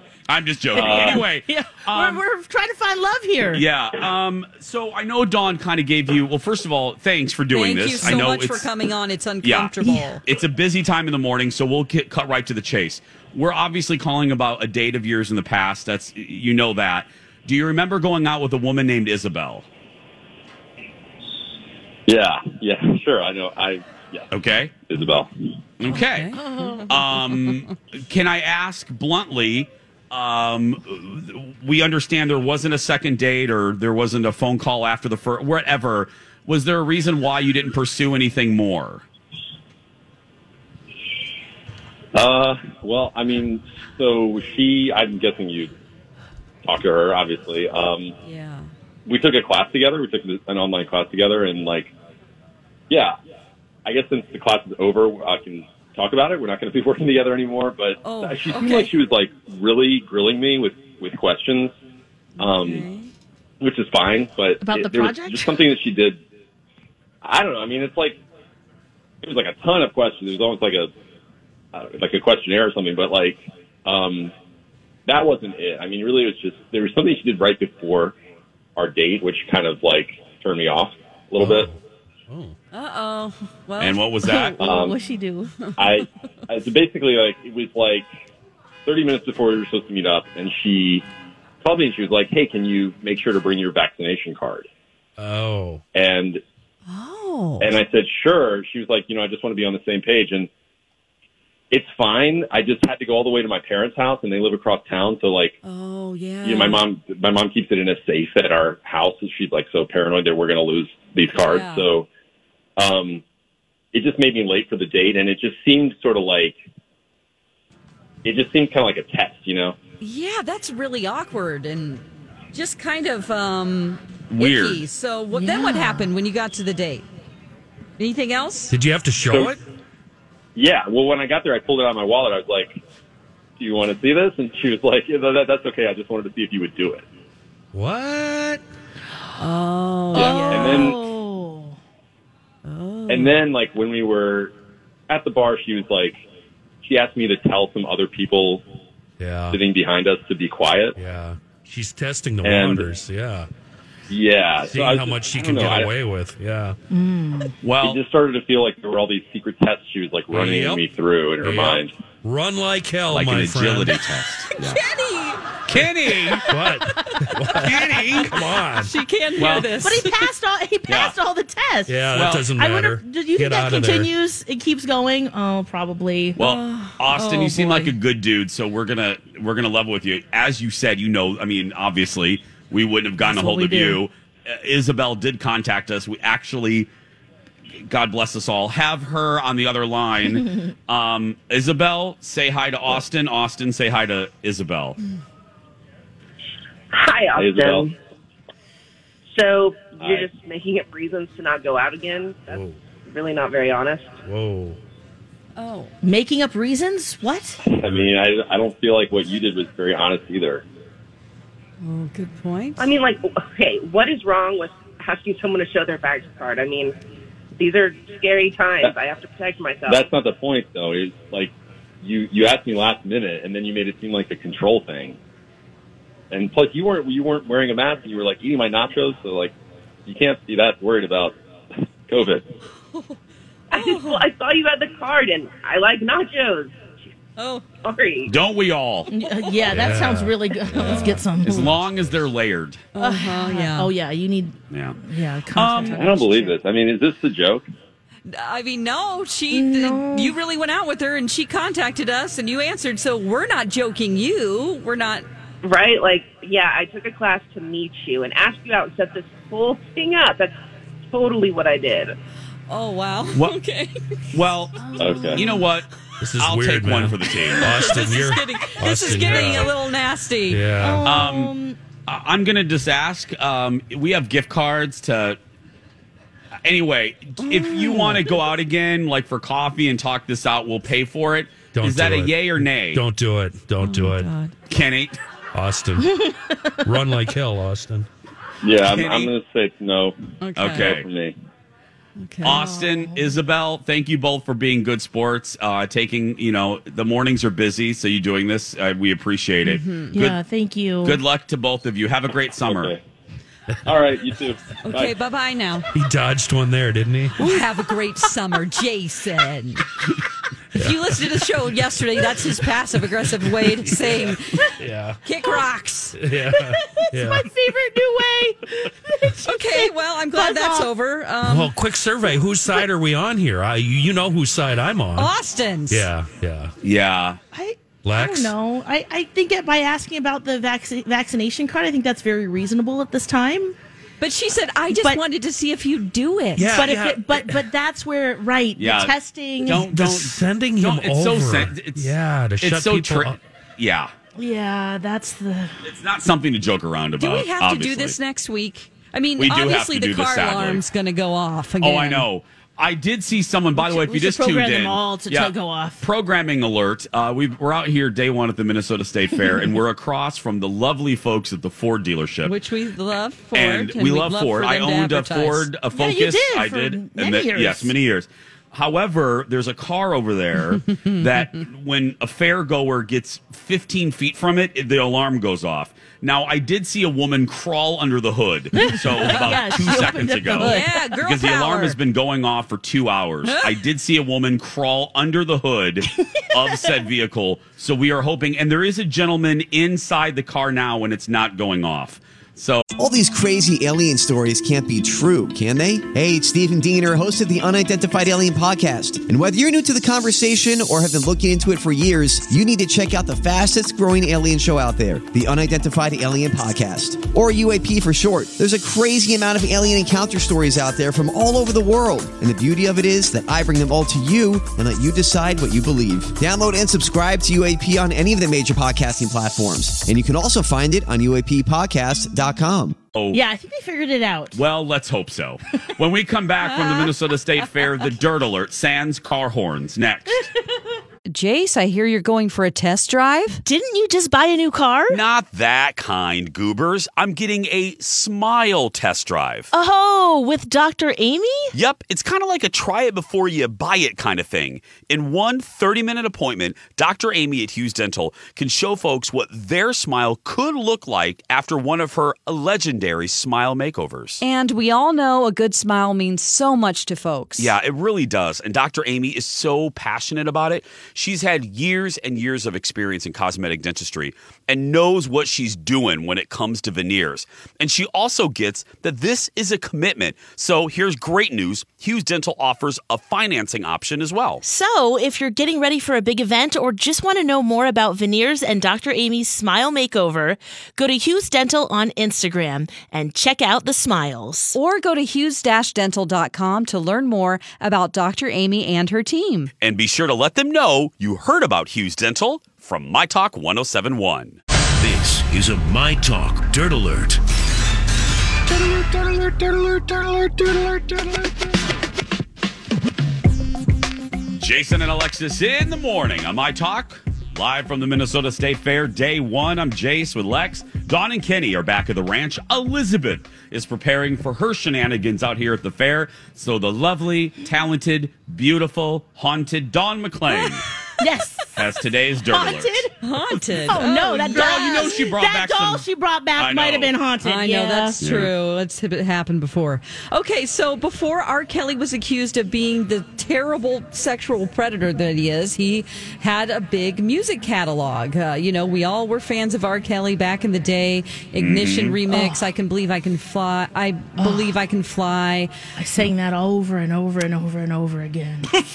I'm just joking. anyway, yeah, um, we're, we're trying to find love here. yeah. Um, so I know Dawn kind of gave you. Well, first of all, thanks for doing this. Thank this. you I so know much for it's coming on. It's uncomfortable. Yeah, it's a busy time in the morning, so we'll get cut right to the chase. We're obviously calling about a date of yours in the past. That's you know that. Do you remember going out with a woman named Isabel? Yeah, yeah, sure. I know. I yeah, Okay. Isabel. Okay. Um, can I ask bluntly? Um, we understand there wasn't a second date or there wasn't a phone call after the first, whatever. Was there a reason why you didn't pursue anything more? Uh, well, I mean, so she. I'm guessing you talked to her, obviously. Um, Yeah. we took a class together. We took an online class together, and like, yeah, I guess since the class is over, I can talk about it. We're not going to be working together anymore. But Oh, she seemed okay. like she was like really grilling me with with questions, um, which is fine. But About the there was project? just something that she did. I don't know. I mean, it's like it was like a ton of questions. It was almost like a uh, like a questionnaire or something. But like, um, that wasn't it. I mean, really, it was just there was something she did right before our date, which kind of like turned me off a little bit. Uh oh. Well. And what was that? What Um, what'd she do? I, I so basically like it was like 30 minutes before we were supposed to meet up, and she called me and she was like, "Hey, can you make sure to bring your vaccination card?" Oh. And oh. and I said, "Sure." She was like, "You know, I just want to be on the same page." And it's fine. I just had to go all the way to my parents' house, and they live across town. So like, oh yeah. you know, my mom, my mom keeps it in a safe at our house, and she's like so paranoid that we're going to lose these cards. Yeah. So, um, it just made me late for the date, and it just seemed sort of like, it just seemed kind of like a test, you know. Yeah, that's really awkward and just kind of um, Weird. icky. So what, then what happened when you got to the date? Anything else? Did you have to show So- it? Yeah. Well, when I got there, I pulled it out of my wallet. I was like, "Do you want to see this?" And she was like, yeah, that, "That's okay. I just wanted to see if you would do it." What? Oh, Yeah. And then Oh. Oh. And then, like, when we were at the bar, she was like, she asked me to tell some other people Yeah. sitting behind us to be quiet. Yeah. She's testing the And- waters. Yeah. Yeah. Seeing I was how just- much she can know, get I- away with. Yeah. Mm. Well, It just started to feel like there were all these secret tests she was like running Yep. me through in her Yep. mind. Run like hell, like my an friend. agility test. Yeah. Kenny, Kenny, What? Kenny, Come on. she can't hear Well- this. But he passed all. He passed all the tests. Yeah, Well, that doesn't I matter. wonder. Do you Get think that out of there. continues? It keeps going. Oh, probably. Well, Austin, oh, you seem boy. like a good dude, so we're gonna we're gonna level with you. As you said, you know, I mean, obviously, we wouldn't have gotten That's a what hold we of do. you. Uh, Isabel did contact us. We actually, God bless us all, have her on the other line. um, Isabel, say hi to Austin. Austin, say hi to Isabel. Hi, Hey, Isabel. Austin. So you're Hi. just making up reasons to not go out again? That's Whoa. really not very honest. Whoa. oh, Making up reasons? What? I mean, I, I don't feel like what you did was very honest either. oh, good point. I mean, like, okay, what is wrong with asking someone to show their badge card? I mean, these are scary times. I have to protect myself. That's not the point, though. It's like you you asked me last minute, and then you made it seem like a control thing. And plus, you weren't you weren't wearing a mask, and you were like eating my nachos, so like you can't be that worried about COVID. I just, well, I saw you had the card, and I like nachos. Oh, Sorry. Don't we all? Uh, yeah, that Yeah. sounds really good. Let's get some. As long as they're layered. uh-huh, yeah. Oh yeah, you need. Yeah. Yeah. Um, I don't believe this. I mean, is this the joke? I mean, no, she. No. You really went out with her, and she contacted us, and you answered. So we're not joking. You, we're not. Right? Like, yeah, I took a class to meet you and ask you out and set this whole thing up. That's totally what I did. Oh wow. What- Okay. Well, Okay. you know what? This is I'll weird, take one for the team. Austin, This you're is getting. This is getting you're a little nasty. Yeah. Um, I- I'm gonna just ask. Um, we have gift cards to. Anyway, if you want to go out again, like for coffee and talk this out, we'll pay for it. Is Don't that do a it. yay or nay? Don't do it. Don't do it. God. Kenny. Austin. Run like hell, Austin. Yeah, I'm, I'm going to say no. Okay. Okay. No for me. Okay. Austin, Isabel, thank you both for being good sports. Uh, taking, you know, the mornings are busy, so you doing this, uh, we appreciate it. Good, Yeah. Thank you. good luck to both of you. Have a great summer. Okay. All right, you too. Okay. Bye. Bye bye now. He dodged one there, didn't he? Have a great summer, Jason. If you listened to the show yesterday, that's his passive aggressive way to saying Yeah. kick rocks. Yeah. yeah. My favorite new way. Okay, well, I'm glad Buzz that's off. over. Um, Well, quick survey. Whose side are we on here? I, you you know whose side I'm on. Austin's. Yeah, yeah. Yeah. I, I Lex? don't know. I, I think it, by asking about the vac- vaccination card, I think that's very reasonable at this time. But she said, I just But- wanted to see if you do it. Yeah, but yeah. if it, but but that's where right Yeah. the testing. Don't don't sending him don't- it's so over. sen- it's- yeah, to shut so people tri- up. Yeah. Yeah, that's the. It's not something to joke around about. Do we have obviously. to do this next week? I mean, We do have obviously to the do this, car alarm's going to go off again. Oh, I know. I did see someone. By the way, if you just tuned in, them all to- to go off. Programming alert. Uh, we we're out here day one at the Minnesota State Fair, and we're across from the lovely folks at the Ford dealership. Which we love Ford. and we we'd love Ford. I owned a. Ford, a Yeah, Focus. you did I did, many the- years. yes, many years. However, there's a car over there that when a fair goer gets 15 feet from it, the alarm goes off. Now, I did see a woman crawl under the hood, so about Yeah, two seconds ago. Yeah, girl because the alarm has been going off for two hours. I did see a woman crawl under the hood of said vehicle. So we are hoping, and there is a gentleman inside the car now when it's not going off. So All these crazy alien stories can't be true, can they? Hey, it's Stephen Diener, host of the Unidentified Alien Podcast. And whether you're new to the conversation or have been looking into it for years, you need to check out the fastest growing alien show out there, the Unidentified Alien Podcast, or UAP for short. There's a crazy amount of alien encounter stories out there from all over the world. And the beauty of it is that I bring them all to you and let you decide what you believe. Download and subscribe to UAP on any of the major podcasting platforms. And you can also find it on UAPpodcast.com. Oh. Yeah, I think they figured it out. Well, let's hope so. when we come back from the Minnesota State Fair, the Dirt Alert, Sans car horns next. Jace, I hear you're going for a test drive. Didn't you just buy a new car? Not that kind, goobers. I'm getting a smile test drive. Oh, with Dr. Amy? Yep, it's kind of like a try it before you buy it kind of thing. In one 30 minute appointment, Dr. Amy at Hughes Dental can show folks what their smile could look like after one of her legendary smile makeovers. And we all know a good smile means so much to folks. Yeah, it really does. And Dr. Amy is so passionate about it. She's had years and years of experience in cosmetic dentistry and knows what she's doing when it comes to veneers. And she also gets that this is a commitment. So here's great news Hughes Dental offers a financing option as well. So, if you're getting ready for a big event or just want to know more about veneers and Dr. Amy's smile makeover, go to Hughes Dental on Instagram and check out the smiles. Or go to hughes-dental.com to learn more about Dr. Amy and her team. And be sure to let them know you heard about Hughes Dental from My Talk 1071. This is a My Talk Dirt Alert. Jason and Alexis in the morning on My Talk. Live from the Minnesota State Fair, day one. I'm Jace with Lex. Dawn and Kenny are back at the ranch. Elizabeth is preparing for her shenanigans out here at the fair. So the lovely, talented, beautiful, haunted Dawn McClain Yes. Has today's dirt alert. Haunted? Haunted. Oh, no, that Girl, doll. you know she brought that back doll some- she brought I back might have know. been haunted. I yeah. know that's true. It's it happened before. Okay, so before R. Kelly was accused of being the terrible sexual predator that he is, he had a big music catalog. Uh, you know, we all were fans of R. Kelly back in the day. Ignition remix. I can believe I can fly. I believe I can fly. I sang that over and over and over and over again.